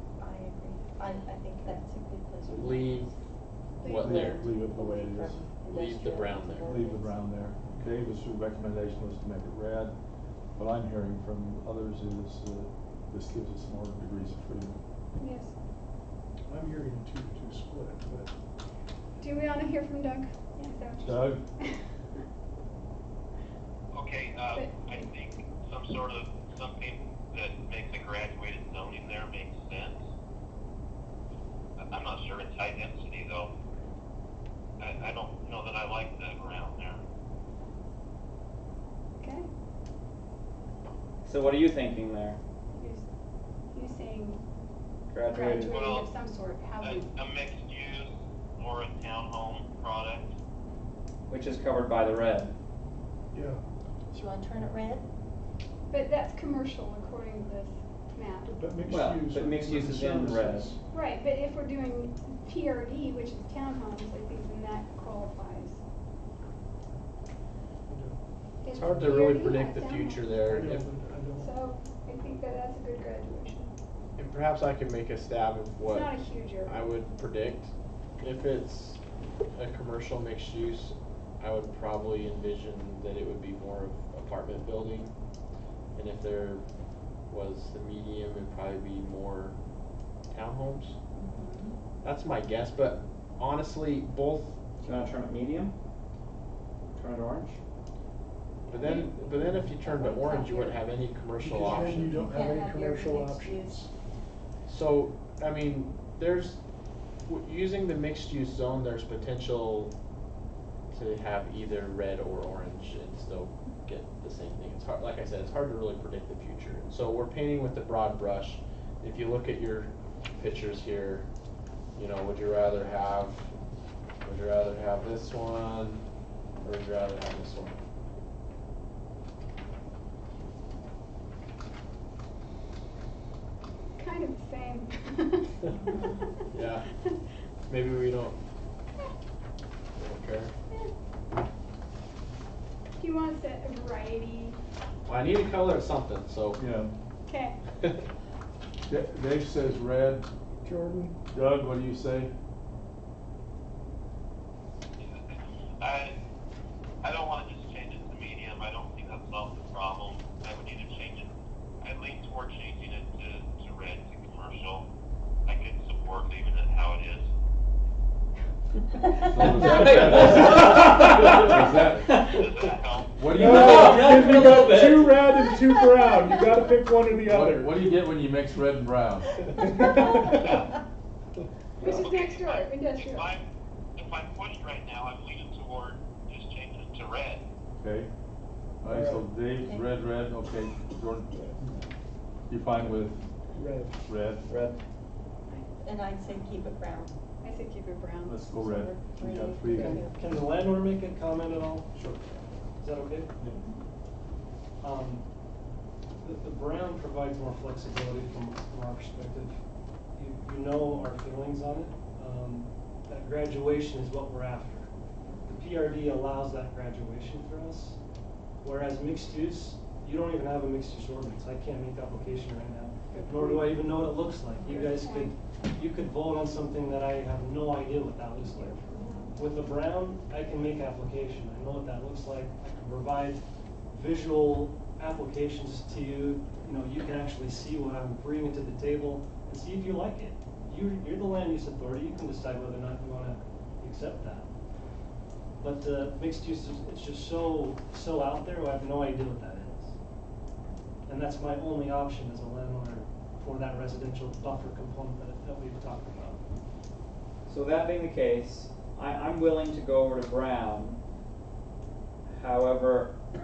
I agree. I, I think that's a good place. to Leave what Leave- there, Leave it the way it is. leave the brown there. Leave it brown there. Okay, this recommendation was to make it red. What I'm hearing from others is uh this gives us more degrees of freedom. Yes. I'm hearing a two to two split, but Do we want to hear from Doug? Is that what Doug, you- Okay, uh, But- I think some sort of, something that makes a graduated zoning there makes sense. I- I'm not sure it's high density though. I, I don't know that I like that around there. Okay. So what are you thinking there? You're, s- you're saying Graduated? graduating Well, of some sort, how A, we, a mixed use or a townhome product, Which is covered by the red. yeah, Do you want to turn it red? but that's commercial according to this map. but mixed use. Well, but with- mixed use with is in red. services. Right, but if we're doing PRD, which is townhomes, I think then that qualifies. It's Is hard to really PRD predict a the townhome? future I there. don't, I If, don't, So I think that that's a good graduation. and perhaps I can make a stab of It's what not a huge area. I would predict. If it's a commercial mixed use, I would probably envision that it would be more of apartment building. And if there was the medium, it'd probably be more townhomes. That's my guess, but honestly, both Do you want to turn it medium? Turn it orange? But then, but then if you turned to orange, you wouldn't have any commercial because then you option. don't have Can't any have your commercial mixed options. use. So, I mean, there's, w- using the mixed-use zone, there's potential to have either red or orange and still get the same thing. It's hard, like I said, it's hard to really predict the future. And so we're painting with the broad brush. If you look at your pictures here, you know, would you rather have, would you rather have this one, or would you rather have this one? Kind of the same. Yeah. Maybe we don't, we don't care. He wants a a variety. Well, I need to color it something, so. yeah, Okay. Da- Dave says red. Jordan, Doug, what do you say? I, I don't wanna just change it to medium, I don't think that solves the problem. I would either change it, I lean toward changing it to, to red to commercial. I could support leaving it how it is. Does that help? What do you, No, No, what, no, if you a little bit. got two red and two brown, you gotta pick one or the other. what do you get when you mix red and brown? Which is Okay, next if I- door, industrial. If I'm, if I'm pushed right now, I'm leaning toward just changing it to red. Okay. All right, so Dave's red, red, okay, Jordan, you're fine with Red, red? Red. And I'd say keep it brown. I said keep it brown. Let's go red. We got three. Can can the landlord make a comment at all? Sure. Is that okay? Um, The, the brown provides more flexibility from, from our perspective. You, you know our feelings on it. Um, That graduation is what we're after. The PRD allows that graduation for us, whereas mixed use, you don't even have a mixed use ordinance. I can't make application right now, Good nor do I point. even know what it looks like. You Good guys could, you could vote on something that I have no idea what that looks like. With the brown, I can make application, I know what that looks like, I can provide visual applications to you, you know, you can actually see what I'm bringing to the table and see if you like it. You, you're the land use authority, you can decide whether or not you wanna accept that. But the mixed use, is it's just so, so out there, I have no idea what that is. And that's my only option as a landlord for that residential buffer component that, that we've talked about. So that being the case, I, I'm willing to go over to brown. However,